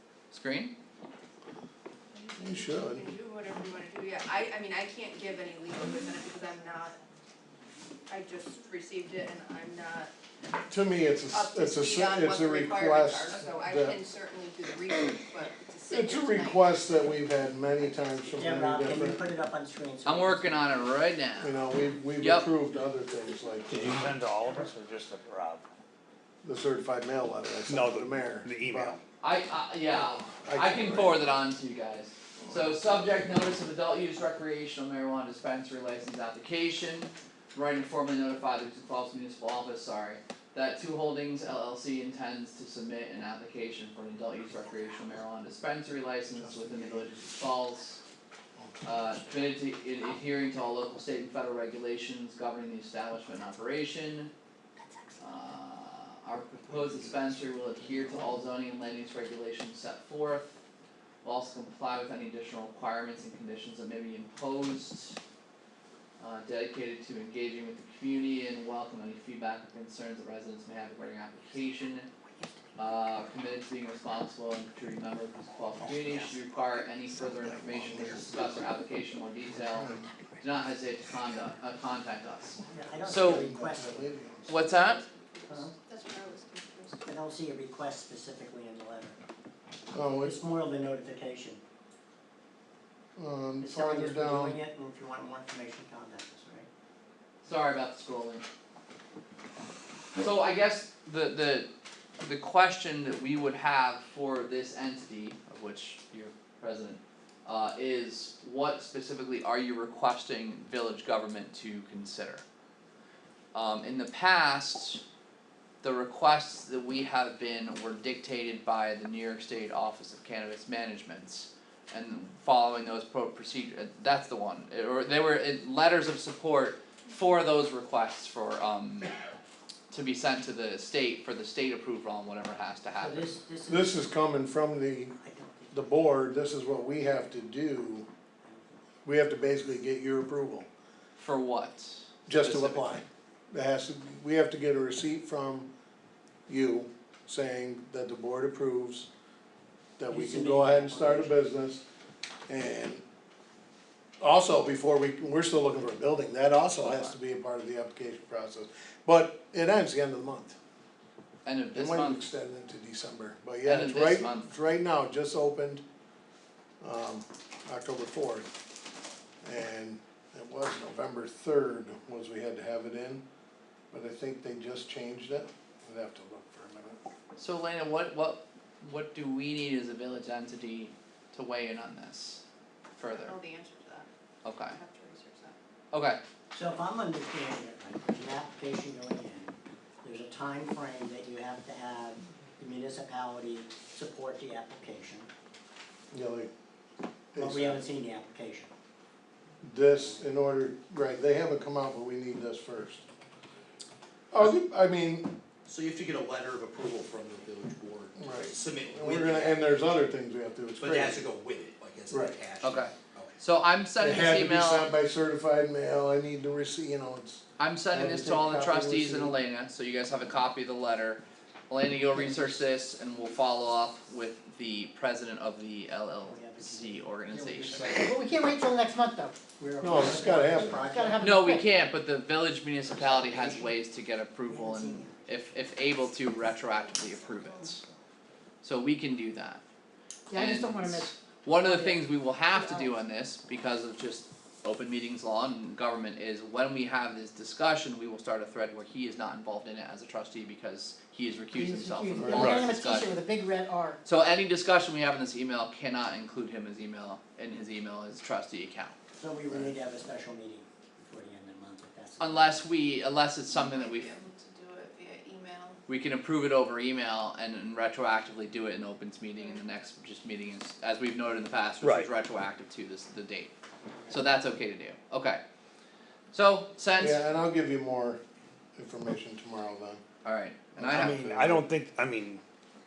screen? You should. You do whatever you wanna do, yeah, I, I mean, I can't give any legal advice on it because I'm not, I just received it and I'm not To me, it's a, up s- to it's a, speed s- on what it's the a requirements are, request so I that- can certainly do the research, but to sit It's here a tonight. request that we've had many times from Yeah, Rob, many can you different, put it up on screen? so- I'm working on it right you now. know, we've, we've Yep. approved other things like Did you send to all of us or just to Rob? the certified mail letter I No, sent to the mayor. the email. I, I, yeah, I I can- can forward it on to you guys. So subject notice of adult use recreational marijuana dispensary license application. Write and formally notify the Sioux Falls Municipal Office, sorry, that Two Holdings LLC intends to submit an application for an adult use recreational marijuana dispensary license within the village of Sioux Falls. Uh, committed to in adhering to all local, state and federal regulations governing the establishment and operation. Uh, our proposed dispensary will adhere to all zoning and land use regulations set forth. Will also comply with any additional requirements and conditions that may be imposed. Uh, dedicated to engaging with the community and welcome any feedback or concerns that residents may have regarding application. Uh, committed to being responsible and contributing member of this qualified community, should you require any further information or discuss our application in more detail, do not hesitate to conduct, uh, contact us. Yeah, I don't see So- a request, What's that? huh? That's what I was confused. I don't see a request specifically in the letter. Oh, it's, It's more of a notification. um, It's telling farther us we're down, doing it, and if you want more information, contact us, right? Sorry about the scrolling. So I guess the the the question that we would have for this entity, of which you're president, uh is what specifically are you requesting village government to consider? Um in the past, the requests that we have been were dictated by the New York State Office of Cannabis Management's and following those pro- procedure, uh, that's the one, or they were uh, letters of support for those requests for um to be sent to the state for the state approval on whatever has to So happen. this, this is, Uh, this is coming from the, I don't think, the board, this is what we have to do. We have to basically get your approval, For what? just to Specifically. apply. It has to, we have to get a receipt from you saying that the board approves, that we can You submit go your ahead and start a business, and also, before we, we're still looking for a building, that also has to be a part of the application process. But it ends the end of the month. End of It this might month, extend into December, but yeah, End of it's this right, month. it's right now, just opened, um, October fourth. And it was November third was we had to have it in, but I think they just changed it, we'd have to look for a minute. so Elena, what what what do we need as a village entity to weigh in on this I further? don't know the answer to that, Okay, I have to research that. okay, so if I'm understanding it right, there's an application going in, there's a time frame that you have to have the municipality support the application, You know, like, but we it's- haven't seen the application. this in order, right, they haven't come out, but we need this first. Oh, I mean, So you have to get a letter of approval from the village board. Right. Submit and with we're gonna, it, and there's other things we have to, it's but it has crazy. to go with it, like it's Right. attached. Okay. so I'm It sending had this to be sent email, by certified mail, I need to receive, you know, it's. I'm sending I this will to take all the copy of trustees and receipt. Elena, so you guys have a copy of the letter. Elena, you'll research this and we'll follow up with the president of the LLC organization. Well, we can't wait till next month though. We're No, it's gotta happen. project. Gotta have it No, we quick. can't, but the village municipality has ways to get approval and if if able to retroactively approve it. So we can do that. Yeah, I just don't And wanna miss. One of the things we will have to do on this, because of just open meetings law and government, is when we have this discussion, we will start a thread where he is not involved in it as a trustee because he has recused himself from You're all gonna this have a t-shirt discussion. with a big red R. So any discussion we have in this email cannot include him as email, in his email, his trustee account. So we will need to have a special meeting before the end of the month, if that's. Unless we, unless it's something that Might we Be able to do it via email. we can approve it over email and, and retroactively do it in opens meeting in the next just meeting is, as we've noted in the past, which is retroactive to this, the date. So that's okay to do, okay. So, since, Yeah, and I'll give you more information tomorrow then. alright, and I I have, mean, I don't think, I mean,